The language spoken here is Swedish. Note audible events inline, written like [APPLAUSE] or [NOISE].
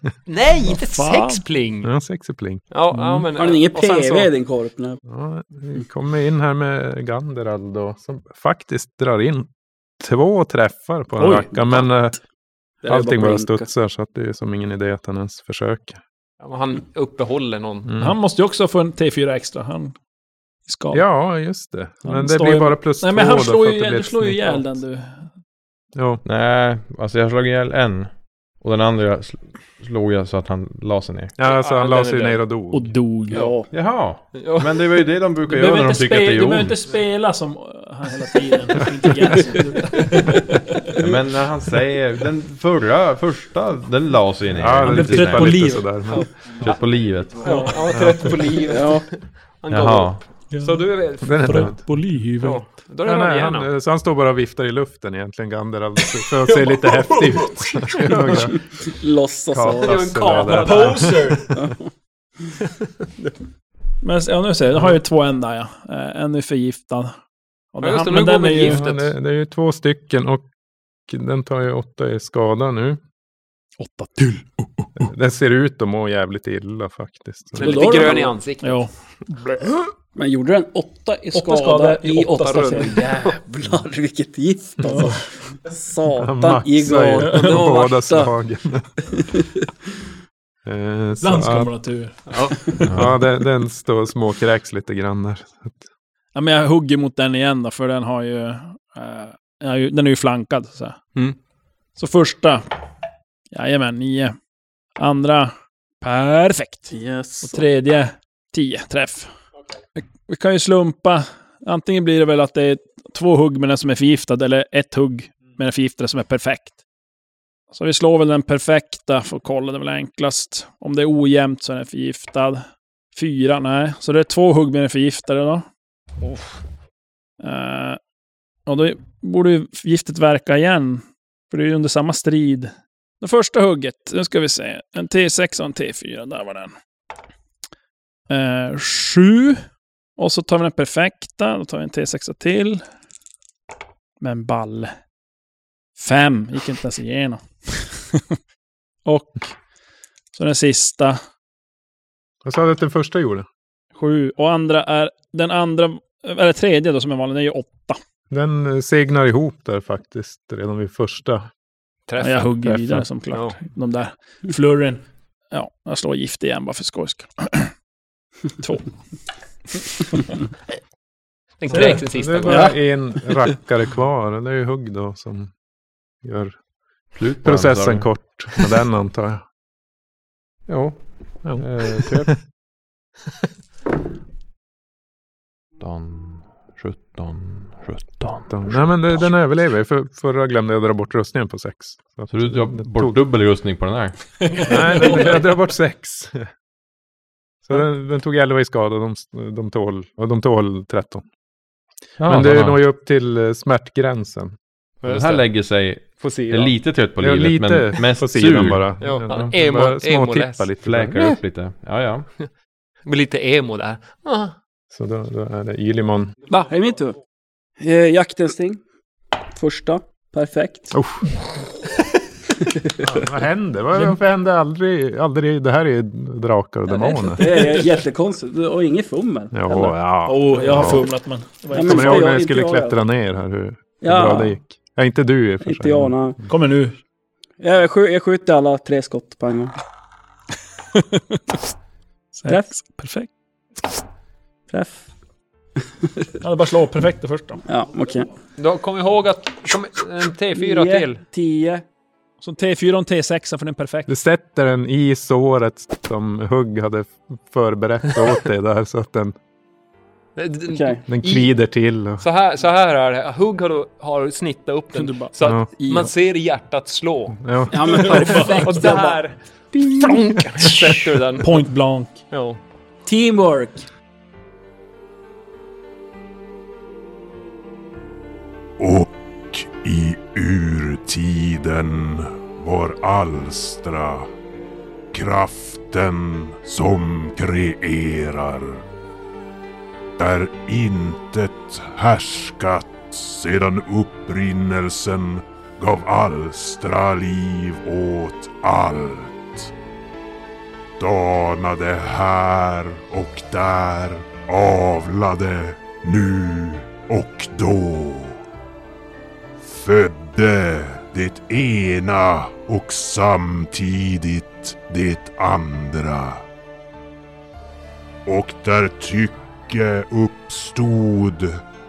Nej, inte fan? sex pling. Ja, sexig pling. Ja, Mm. ja, men, Har den ingen och sen så- PV i din korp nu? Ja, vi kommer in här med Ganderald då. Som faktiskt drar in två träffar på en Oj. racka. Men eh, Det är allting bara blinka. studsar så att det är som ingen idé att han ens försöker. Ja, men Han uppehåller någon. Mm. Han måste ju också få en T4 extra. Han ska. Ja, just det. Han Men det står blir ju- bara plus Nej två. men han då slår för ju, att det ihjäl- blir du ett slår ju snitt. ihjäl den du. Jo. Nej, alltså jag slog ihjäl en. Och den andra sl- slog jag så att han la sig ner. Ja, alltså Ja, han den la är sig död. ner och dog. Och dog. Ja. Jaha, Ja. men det var ju det de brukar Du göra behöver, när de inte tycker att spela, det du gör behöver ont. inte spela som uh, han hela [LAUGHS] tiden. Intelligens. Ja, Men när han säger, den förra, första, den la sig ner. Ja, det Han blev blev trött trött på på, lite sådär. Men trött på livet. Ja, han var trött på livet. Ja. Han gav Jaha. upp. Så du är väl... den är död. På livet. Ja, då är det Nej, nej, Ravienna. han, så han står bara och viftar i luften egentligen, Ganderald. För att se [LAUGHS] lite häftig ut. Några Låtsas så. katas gör en eller kamera. där. Poser! [LAUGHS] men ja, nu ser jag, jag har ju två en där ja. Eh, En är förgiftad. Och Ja, just det, han- nu går vi ju... gift. Ja, det, det är ju två stycken och den tar ju åtta i skada nu. Åtta till. Den ser ut att må jävligt illa faktiskt. Så Den är Då är det lite grön väl- i ansiktet. Ja. Men gjorde den åtta i skada, skada i i åtta åtta rundor. rundor? [LAUGHS] Jävlar [LAUGHS] vilket gift alltså. han Satan maxar i ju [LAUGHS] gatan. Det på var båda värsta. slagen. Eh, så Ibland ska att- man ha tur. Ja, den, den står småkräks lite grann där. Ja, men jag hugger mot den igen då, för den har ju... eh, den har ju- den är ju flankad. Så, här. Mm. så första. Jajamän, nio. Andra. Perfekt. Och Yes. tredje, 10 träff. Vi, vi kan ju slumpa. Antingen blir det väl att det är två hugg med den som är förgiftad eller ett hugg med den förgiftade som är perfekt. Så vi slår väl den perfekta för att kolla, det är väl enklast. Om det är ojämnt så är den förgiftad. Fyra, nej. Så det är två hugg med den förgiftade då. Eh, och då borde ju giftet verka igen. För det är ju under samma strid. Det första hugget, nu ska vi se. En T6 och en T4, där var den. Eh, sju. Och så tar vi den perfekta, då tar vi en T6 till. Med en ball. Fem, gick inte ens igenom. [LAUGHS] och så den sista, Jag sa att den första gjorde. sju. Och andra är, den andra, eller tredje då som är vanlig, den är ju åtta. Den eh, segnar ihop där faktiskt redan vid första. Ja, jag hugger vidare som klart. De där flurren. Ja, jag slår gift igen bara för skojs skull. Två. Den kräks den sista det är gången. bara en rackare kvar. Det är ju hugg då som gör Slut på den, sa processen du. kort. Med den antar jag. Jo. Ja. [LAUGHS] Eh, typ. 17, 17, 17. Då- Nej men det, den överlever jag. För, förra glömde jag dra bort rustningen på sex. Så att- Så du drar det bort tog- dubbel rustning på den här? Nej, den, jag drar bort sex. [LAUGHS] Så den, den tog 11 i skada. De, de, tål, och de tål 13. Ja, men det den här. når ju upp till eh, smärtgränsen. Den här lägger sig, är Fossila. lite trött på Det är livet men mest på sidan sur. bara. Ja. bara Emo- småtippa emo-läs. lite. Fläkar upp lite. Ja, ja. Det blir lite emo där. Ah. Så då, då är det Ylimon. Va, är det min tur? Eh, jaktinstinkt. Första. Perfekt. Vad händer? Vad- Varför händer aldrig, aldrig? Det här är ju drakar och demoner. Det är jättekonstigt. Och inget fummel. Ja, heller. ja. Oh, jag har Ja. fumlat men... Det var Ja, inte- Kommer ni ihåg jag- när jag inte skulle jag, klättra ner här? Hur, hur bra Ja, det gick? Ja, inte du i och för sig. inte jag. Nej. Kommer nu. Jag, skj- jag skjuter alla tre skott på en gång. Träff. Perfekt. Träff. Ja, det bara slå perfekt det första. Ja, okej. Då kom ihåg att... Kom, en T4 Nio, till. Tio. Så en T4 och en T6 för den är perfekt. Du sätter den i såret som Hugg hade förberett åt dig där så att den, Okej. den kvider till. Och, Så här, så här är det. Hugg har, du- har snittat upp Du den. bara- Så Ja. att man ser hjärtat slå. ja. Ja, men perfekt. Och där... Flonk! Sätter du den. Point blank. Ja. Teamwork. Och i urtiden var alstra kraften som kreerar. Där intet härskat sedan upprinnelsen gav alstra liv åt allt. Danade här och där, avlade nu och då födde det ena och samtidigt det andra. Och där tycke uppstod,